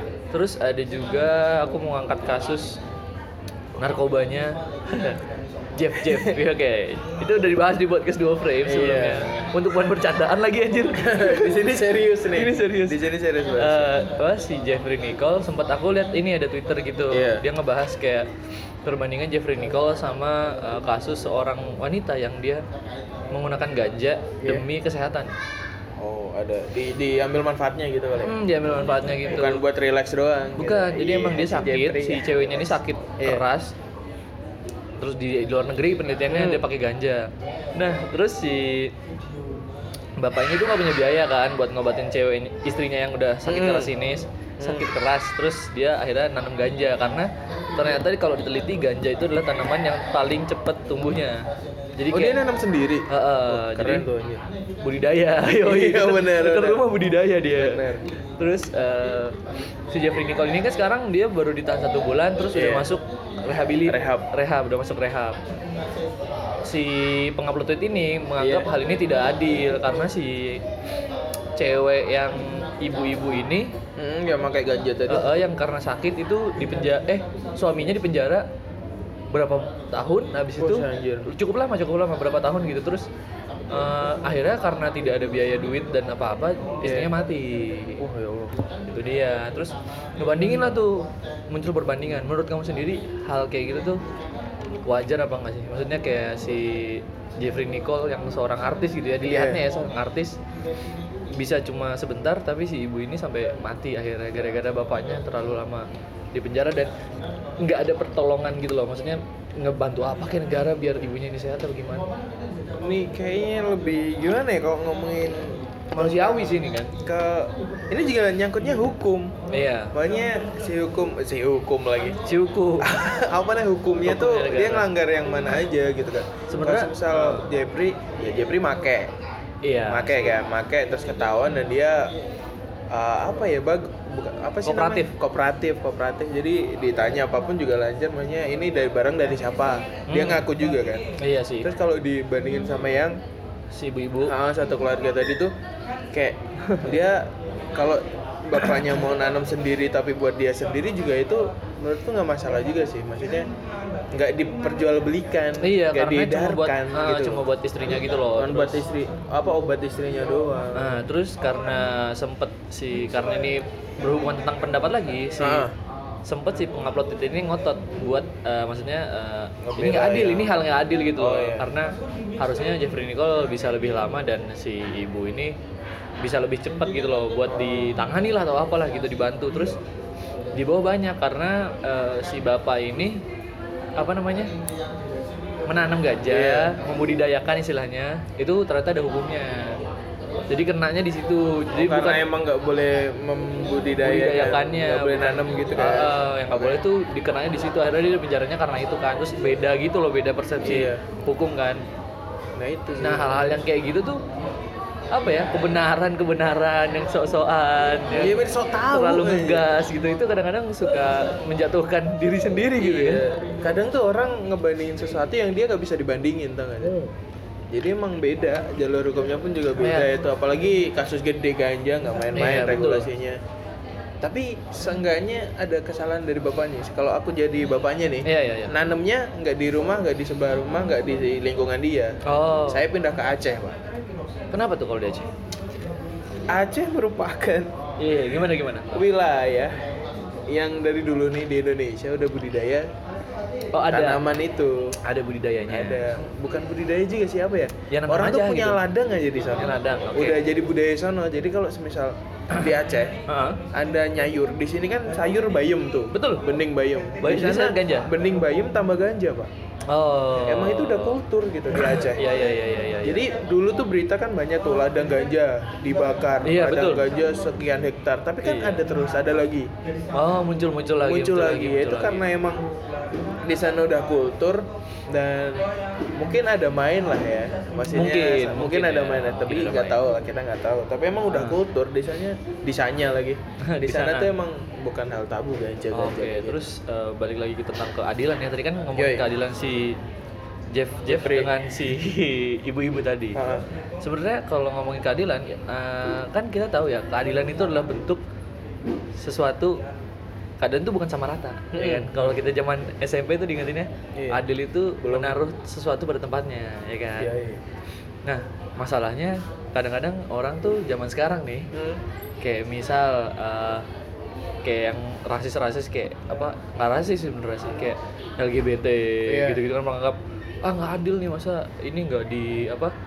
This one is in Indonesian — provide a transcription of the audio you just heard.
terus ada juga aku mau angkat kasus narkobanya Jeff Jeff ya oke itu udah dibahas di podcast dua frame Iya. sebelumnya untuk buat bercandaan lagi anjir di sini serius nih. Ini serius. Di sini serius banget. Eh, apa si Jeffrey Nicole sempat aku lihat ini ada Twitter gitu. Iya. Dia ngebahas kayak perbandingan Jeffrey Nicole sama eh, kasus seorang wanita yang dia menggunakan ganja Iya. demi kesehatan. Oh, ada di diambil manfaatnya gitu kali. ya? Hmm, dia ambil manfaatnya gitu. Bukan buat relax doang. gitu. Bukan, jadi Iya, emang dia si sakit, Jeffrey. si ceweknya ini sakit Iya. keras. Terus di, di luar negeri penelitiannya Hmm. dia pakai ganja. Nah, terus si bapaknya itu nggak punya biaya kan buat ngobatin cewek ini- istrinya yang udah sakit Mm. keras ini, Hmm. sakit keras. Terus dia akhirnya nanam ganja karena ternyata kalau diteliti ganja itu adalah tanaman yang paling cepet tumbuhnya. Jadi Oh, dia kayak nanam sendiri. Heeh, jadi Oh, Keren tuh anjir. budidaya yoi. Iya, benar, Dekat benar. rumah budidaya dia Benar. terus eh, si Jeffrey Nicole ini kan sekarang dia baru ditahan satu bulan terus udah Iya. masuk rehabilitasi Rehab. rehab udah masuk rehab si pengupload tweet ini menganggap Iya. hal ini tidak adil karena si cewek yang ibu-ibu ini Hmm, ya pakai ganja tadi. eh, eh, yang karena sakit itu dipenjara eh suaminya dipenjara berapa tahun habis Oh, itu si anjir. cukup lama cukup lama berapa tahun gitu terus eh, akhirnya karena tidak ada biaya duit dan apa-apa Iya. istrinya mati Wah, ya Allah. Kan, itu dia terus ngebandingin lah tuh muncul perbandingan menurut kamu sendiri hal kayak gitu tuh wajar apa enggak sih? Maksudnya kayak si Jeffrey Nicole yang seorang artis gitu ya dilihatnya Iya. ya seorang artis bisa cuma sebentar tapi si ibu ini sampai mati akhirnya gara-gara bapaknya terlalu lama di penjara dan nggak ada pertolongan gitu loh maksudnya ngebantu apa ke negara biar ibunya ini sehat atau gimana Ini kayaknya lebih gimana ya kalau ngomongin manusiawi sih ini kan ke ini juga nyangkutnya hukum. iya Makanya si hukum eh, si hukum lagi. si Uku apa nih hukumnya tuh Hukumnya negara. dia ngelanggar yang mana aja gitu kan. Sebenarnya- Kalau misal Jeffrey, ya Jeffrey make. iya make kan make terus ketahuan dan dia uh, apa ya bag bukan apa sih Kooperatif. namanya? kooperatif kooperatif jadi ditanya apapun juga lancar makanya ini dari barang dari siapa dia Hmm. ngaku juga kan iya sih terus kalau dibandingin sama yang si ibu-ibu ah, satu keluarga tadi tuh kayak dia kalau bapaknya mau nanam sendiri tapi buat dia sendiri juga itu menurutku nggak masalah juga sih maksudnya nggak diperjualbelikan iya karena nggak cuma buat diedarkan ah, gitu cuma buat istrinya gitu loh Cuman buat istri apa obat istrinya doang Nah, terus karena sempet si karena ini berhubungan tentang pendapat lagi si Ah. sempet si pengupload itu ini ngotot buat eh, maksudnya eh, Ngebela ini nggak adil ya. ini hal nggak adil gitu Oh, loh. iya. karena harusnya Jeffrey Nicole bisa lebih lama dan si ibu ini bisa lebih cepat gitu loh buat ditangani lah atau apalah gitu dibantu terus di bawah banyak karena eh, si bapak ini apa namanya menanam gajah, Iya. membudidayakan istilahnya itu ternyata ada hukumnya. Jadi kenanya di situ. Jadi Oh, karena bukan emang nggak boleh membudidayakan membudidayakannya, nggak boleh bukan- nanam gitu Ah, kan ah, yang nggak boleh tuh dikenanya di situ. Akhirnya dia penjaranya karena itu kan. Terus beda gitu loh, beda persepsi Iya. hukum kan. nah itu sih. Nah hal-hal yang kayak gitu tuh apa ya kebenaran-kebenaran yang sok-sokan. yang Iya, men, sok tahu terlalu aja. ngegas gitu itu kadang-kadang suka menjatuhkan diri sendiri gitu ya. Iya. kadang tuh orang ngebandingin sesuatu yang dia nggak bisa dibandingin Hmm. tau nggak sih? jadi emang beda jalur hukumnya pun juga beda Iya. itu apalagi kasus gede ganja nggak main-main Iya, betul. regulasinya tapi seenggaknya ada kesalahan dari bapaknya kalau aku jadi bapaknya nih Iya iya iya. nanamnya nggak di rumah nggak di sebelah rumah nggak di lingkungan dia Oh. saya pindah ke Aceh pak Kenapa tuh kalau di Aceh? Aceh merupakan Iya, gimana gimana? wilayah yang dari dulu nih di Indonesia udah budidaya Oh ada tanaman itu ada budidayanya. ada bukan budidaya juga sih apa ya, Ya, nanam orang tuh aja punya gitu. ladang aja di sana Punya ladang, oke. udah jadi budaya sono jadi kalau semisal di Aceh Heeh. ada nyayur di sini kan sayur bayem tuh Betul. bening bayem Bayem, di sana ganja? bening bayem tambah ganja pak Oh. emang itu udah kultur gitu di Aceh Iya iya iya iya. iya. Jadi dulu tuh berita kan banyak tuh ladang ganja dibakar, Iya, ladang betul. ganja sekian hektar. Tapi kan Iya. ada terus, ada lagi, oh muncul muncul lagi. muncul lagi. ya, muncul itu kan lagi. karena emang di sana udah kultur dan mungkin ada main lah ya, maksudnya Mungkin, mungkin, mungkin ada ya. main, lah. tapi Mungkin ada nggak main. Hmm. tahu lah kita nggak tahu. Tapi emang udah kultur di sana, di sana lagi. Di Di sana sana. tuh emang bukan hal tabu gitu. ganja ganja. Oke, terus eh, balik lagi ke tentang keadilan ya. Tadi kan ngomongin Yoi. keadilan si Jeff Jeff Jeffrey. Ah. dengan si ibu-ibu tadi. Ha-ha. Sebenarnya kalau ngomongin keadilan, eh, kan kita tahu ya keadilan itu adalah bentuk sesuatu keadaan itu bukan sama rata, ya kan? Mm-mm. Kalau kita zaman SMP itu diingetinnya Hmm. Iya. adil itu Belum. menaruh sesuatu pada tempatnya, ya kan? Iya, iya. Nah, masalahnya kadang-kadang orang tuh zaman sekarang nih, Hmm. kayak misal eh, kayak yang rasis-rasis kayak apa nggak rasis sih bener sih kayak LGBT Iya. gitu-gitu kan menganggap ah nggak adil nih masa ini nggak di apa